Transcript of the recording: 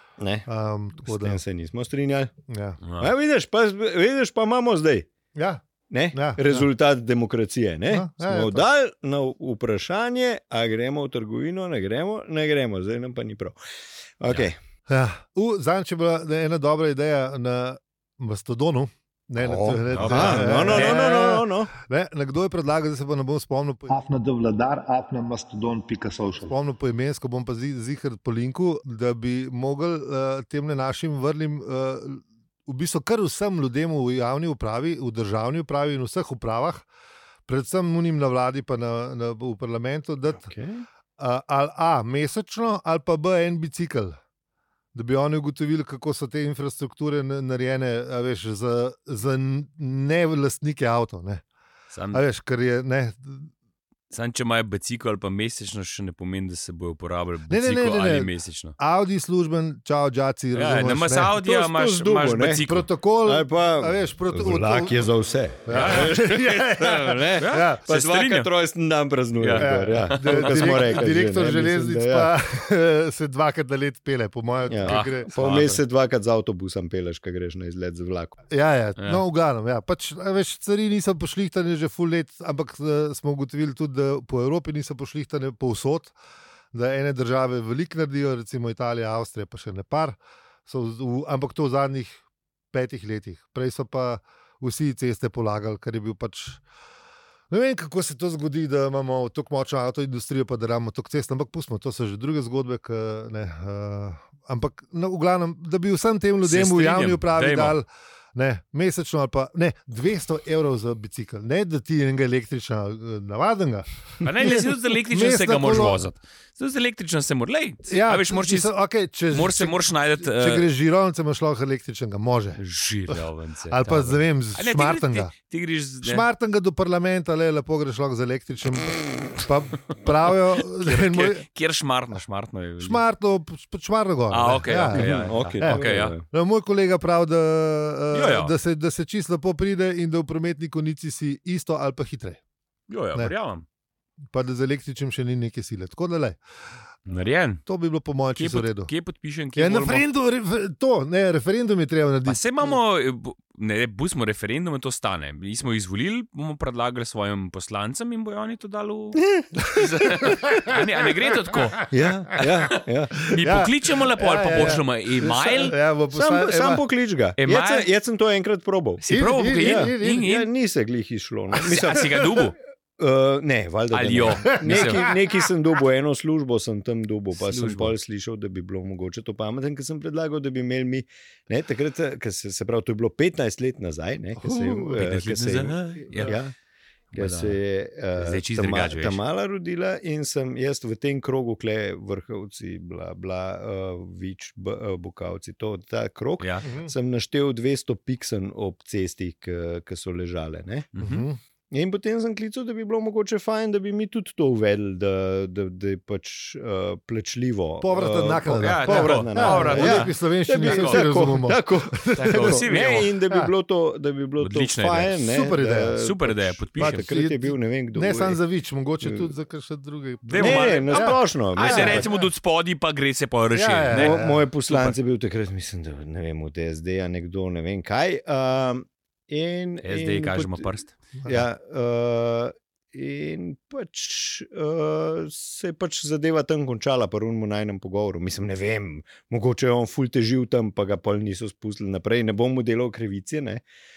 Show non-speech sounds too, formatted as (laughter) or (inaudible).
Ne, Um, s tem se nismo strinjali. ja. A, vidiš, pa, vidiš, pa imamo zdaj Ja, ne? Ja, ja. rezultat demokracije. Ne? Ja, ja, Smo ja, dali na vprašanje, a gremo v trgovino, ne gremo, ne gremo, zdaj nam pa ni prav. Okay. ja. U, Zanj je bila ne, ena dobra ideja na Mastodonu. Ne, na, O, ne, aha, no, no, ja, no, no, no, no, no. Ne, nekdo je predlagal, da se pa ne bom spomnil po, afna dovladar, afna mastodon.social. spomnil po imensko, bom pa zihar po linku, da bi mogel uh, tem našim vrlim, uh, v bistvu kar vsem ljudem v javni upravi, v državni upravi in vseh upravah, predvsem unim na vladi, pa na, na, v parlamentu, da okay. Okay. ali A, mesečno, ali pa B, en bicikl. Da bi oni ugotovili, kako so te infrastrukture na- narejene, a veš, za, za ne lastnike avto. Ne? Sam, A veš, ker je ne, Sam, če imajo biciklo ali pa mesečno, še ne pomeni, da se bojo uporabljali ne, biciklo ne, ne, ne. ali mesečno. Audi služben, čau, džaci, Ja, ne imaš To Audija, s- to imaš, z dubo, imaš ne? biciklo. (laughs) Protokol, Ali pa- a veš, Ja, protokol. Vlak je za vse. (laughs) Ne, Ja, Se Pa strinjam. dvakrat rojsten dan praznuje. Ja. gor, ja. To, kar smo Direkt, rekli že, direktor ne, mislim, železnic da ja. pa (laughs) se dvakrat na let pele, po mojem, Ja. ja. gre. Pa vmes se dvakrat z avtobusom peleš, ko greš na izlet z vlakom. Ja, ja, ja. No, v glavnem. Ja. Pač, a veš, cari niso pošlihtane že full let, ampak eh, smo ugotovili tudi, da po Evropi niso pošlihtane povsod. Da ene države veliko naredijo, recimo Italija, Avstrija, pa še ne par, so, v- v, ampak to v zadnjih petih letih. Prej so pa vsi ceste polagali, ker je bil pač. Ne vem, kako se to zgodi, da imamo tako močno avtoindustrijo, pa da imamo tako cest, ampak pustimo, to so že druge zgodbe. K, ne, uh, ampak, no, v glavnem, da bi vsem tem ljudem v strinjam, javni upravi dajmo. dal ne, mesečno ali pa ne, 200 evrov za bicikl, ne da ti enega električnega, eh, navadnega. Pa ne, ne, z električnim se ga Mestna moraš kolo- voziti. Z električnim se moraš, lej. Ja, Ja, veš, moraš iz- mislim, okay, če, moraš se če, moraš najti eh, če greš žirovnice, imaš lahko električnega, može. žirovence. Ali pa, ne vem, A z ne, ti šmartnega. greš- Ti, ti greš z ne, Šmartnega do parlamenta, le lepo greš lahko z električnim. Pa pravijo, da je (laughs) moj. kjer, kjer šmartno, šmartno je. Šmartno, pač šmarno gor. A, ne. ok, ja, ok, ja, ja. Okej, Ja. to Okej, je- ja. No, moj kolega pravi, da, eh, Ja, ja. da se, da se čisto lepo pride in da v prometni konici si isto ali pa hitreje. Jo, ja, Ne. verjamem. Pa da z električnim še ni neke sile. Tako da le. Narejen. To bi bilo po mojem Kje, čisto v redu. pod, kje podpišem? Kje Ja, na moramo- referendum, refer, to, ne, referendum je treba Pa narediti. se imamo, eh, bo- ne, pustimo referendum, in to stane. Mi smo izvolili, bomo predlagali svojim poslancem in bojo oni to dali (laughs) v. a, ne, a ne gre to tako? Ja, ja, (laughs) ja. Mi Ja. ja. pokličemo lepo, ali pa Ja, ja, ja. pošljemo e-mail. Ja, bo Sam, posla- sam ema- poklič ga. Ema- Jaz sem- Jaz sem to enkrat probal. Si In, prav, in, in, ja. in, in, Ja, in. ni se glih izšlo. no. Si, a si ga dubu? Uh, ne, valjda. da Ali ne. (laughs) jo? Neki, Mislim. neki sem dobil, eno službo sem tam dobil, pa službo. sem Službo. bolj slišal, da bi bilo mogoče to pameten, ker sem predlagal, da bi imeli mi. Ne, takrat, eh, ke se, se pravi, to je bilo 15 let nazaj. Ne, ke se, je, eh, Uh, 15 ke let se je- nazaj, ja. ja, ke Bada. se je Zdaj čisto tam, drugače, veš. tam mala rodila in sem jaz v tem krogu, kle vrhovci, bila, bila uh, vič, b, uh, bokavci, to, ta krog. Ja. Mhm. Sem naštel 200 piksen ob cesti, ki so ležale. Ne? Mhm. Mhm. In potem sem klical, da bi bilo mogoče fajn, da bi mi tudi to uvedli, da, da, da je pač uh, plačljivo. Povratna eh, naknada. ja, tako, povratna naknada, povratna, ja. Ja, v slovenščini Da se bi- vsi razumemo. Tako, Ja, Tako, tako. vsi vemo. Ne, in da bi Ja. bilo to, da bi bilo to Odlična fajn. Ne, Super ideja, da pač Super, da je Pa, podpišem. takrat je bil ne vem kdo. Ne je- samo za vič, Eh. mogoče tudi za kakšne druge. Dajmo Ne, malo- ne, na splošno. Aj se mislim, ja. recimo do spodaj, pa gre se pa rešiti. Ja, ja, ne. ja. Mo, moj poslanec je bil takrat, mislim, da ne vem, od SD-ja, nekdo ne vem kaj. Um, in, SD in kažemo pot- prst. Ja, uh, in pač uh, se je pač zadeva tam končala, pa rumo najnem pogovoru. Mislim, ne vem, mogoče je on ful težil tam, pa ga pol niso spustili naprej, ne bom mu delal krivice. Ne?